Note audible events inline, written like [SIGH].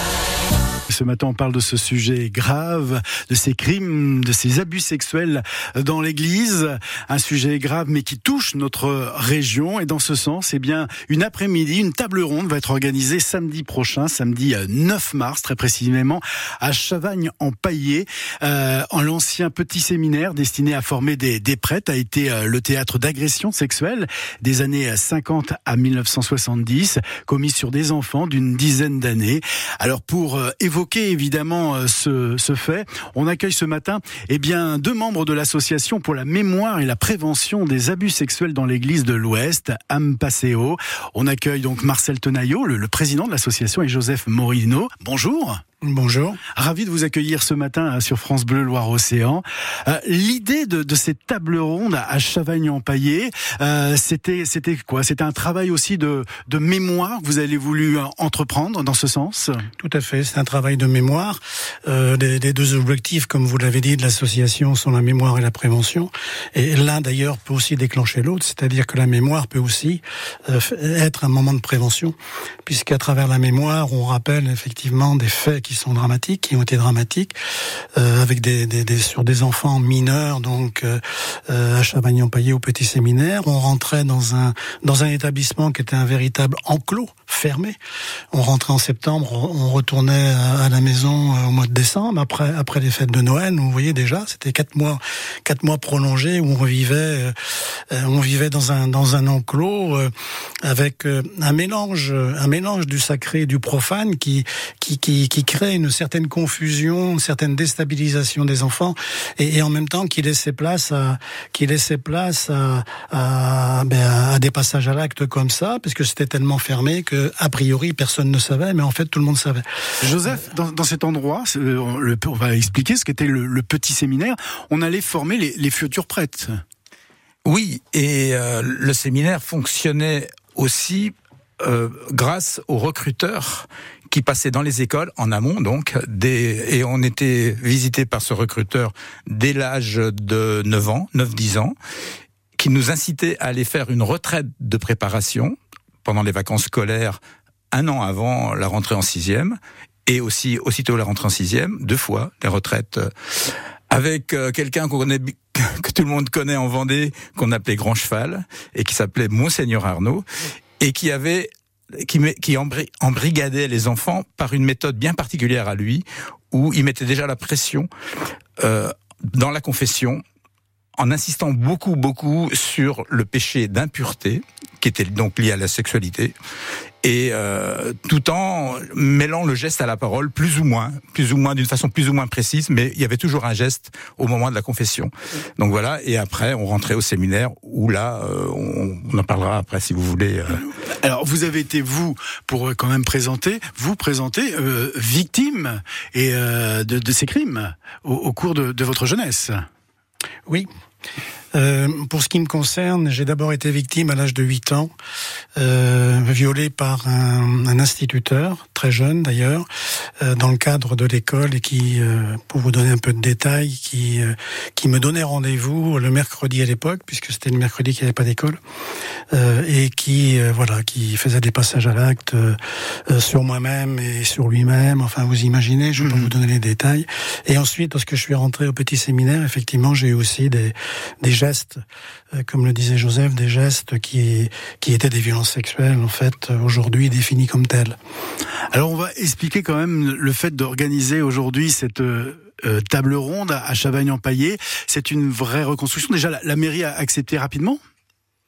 ce matin, on parle de ce sujet grave, de ces crimes, de ces abus sexuels dans l'Église. Un sujet grave, mais qui touche notre région. Et dans ce sens, eh bien, une après-midi, une table ronde va être organisée samedi prochain, samedi 9 euh, mars, très précisément, à Chavagne en euh, en l'ancien petit séminaire destiné à former des, des prêtres, a été euh, le théâtre d'agressions sexuelles des années 50 à 1970, commis sur des enfants d'une dizaine d'années. Alors pour évoquer évidemment euh, ce, ce, fait. On accueille ce matin eh bien, deux membres de l'association pour la mémoire et la prévention des abus sexuels dans l'église de l'Ouest, Ampaseo. On accueille donc Marcel Tenaillot, le, le président de l'association, et Joseph Morino. Bonjour. Bonjour. Ravi de vous accueillir ce matin euh, sur France Bleu Loire-Océan. Euh, l'idée de, de, cette table ronde à Chavagne-en-Paillé, euh, c'était c'était quoi? C'était un travail aussi de, de mémoire que vous avez voulu entreprendre dans ce sens? Tout à fait, c'est un travail de mémoire. Euh, les, deux objectifs, comme vous l'avez dit, de l'association sont la mémoire et la prévention. Et l'un d'ailleurs peut aussi déclencher l'autre, c'est-à-dire que la mémoire peut aussi être un moment de prévention, puisqu'à travers la mémoire, on rappelle effectivement des faits qui sont dramatiques, qui ont été dramatiques, euh, avec des, des, des, sur des enfants mineurs, donc euh, euh à Chavagnon-Paillé au petit séminaire. On rentrait dans un dans un établissement qui était un véritable enclos fermé. On rentrait en septembre, on retournait à la maison euh, au mois de décembre après après les fêtes de Noël. Vous voyez déjà, c'était quatre mois quatre mois prolongés où on vivait euh, on vivait dans un dans un enclos avec un mélange un mélange du sacré et du profane qui qui qui, qui crée une certaine confusion, une certaine déstabilisation des enfants, et, en même temps qui laissait place à, qui laissait place à, à, ben, à des passages à l'acte comme ça, parce que c'était tellement fermé que a priori personne ne savait, mais en fait tout le monde savait. Joseph, dans, dans cet endroit, on va expliquer ce qu'était le, le, petit séminaire. On allait former les, les futurs prêtres. Oui, et euh, le séminaire fonctionnait aussi euh, grâce aux recruteurs qui passait dans les écoles en amont donc des, et on était visité par ce recruteur dès l'âge de 9 ans, 9-10 ans, qui nous incitait à aller faire une retraite de préparation pendant les vacances scolaires un an avant la rentrée en sixième et aussi aussitôt la rentrée en sixième, deux fois les retraites avec euh, quelqu'un [LAUGHS] que tout le monde connaît en Vendée, qu'on appelait Grand Cheval, et qui s'appelait Monseigneur Arnaud, et qui avait qui, qui embrigadait les enfants par une méthode bien particulière à lui, où il mettait déjà la pression euh, dans la confession, en insistant beaucoup, beaucoup sur le péché d'impureté, qui était donc lié à la sexualité, et euh, tout en mêlant le geste à la parole, plus ou moins, plus ou moins d'une façon plus ou moins précise, mais il y avait toujours un geste au moment de la confession. Donc voilà, et après on rentrait au séminaire où là, euh, on, en parlera après si vous voulez. Euh. Alors vous avez été vous pour quand même présenter, vous présenter euh, victime et de, de, ces crimes au, au cours de, de votre jeunesse. Oui. Euh, pour ce qui me concerne, j'ai d'abord été victime à l'âge de 8 ans, euh, violée par un, un, instituteur, très jeune d'ailleurs, euh, dans le cadre de l'école et qui, euh, pour vous donner un peu de détails, qui, euh, qui me donnait rendez-vous le mercredi à l'époque, puisque c'était le mercredi qu'il n'y avait pas d'école, euh, et qui, voilà, qui faisait des passages à l'acte sur moi-même et sur lui-même. Enfin, vous imaginez, je peux mmh. vous donner les détails. Et ensuite, lorsque je suis rentré au petit séminaire, effectivement, j'ai eu aussi des, des euh, comme le disait Joseph, des gestes qui, qui étaient des violences sexuelles, en fait, aujourd'hui définies comme telles. Alors on va expliquer quand même le fait d'organiser aujourd'hui cette euh, table ronde à Chavagne-en-Paillé. C'est une vraie reconstruction. Déjà, la mairie a accepté rapidement?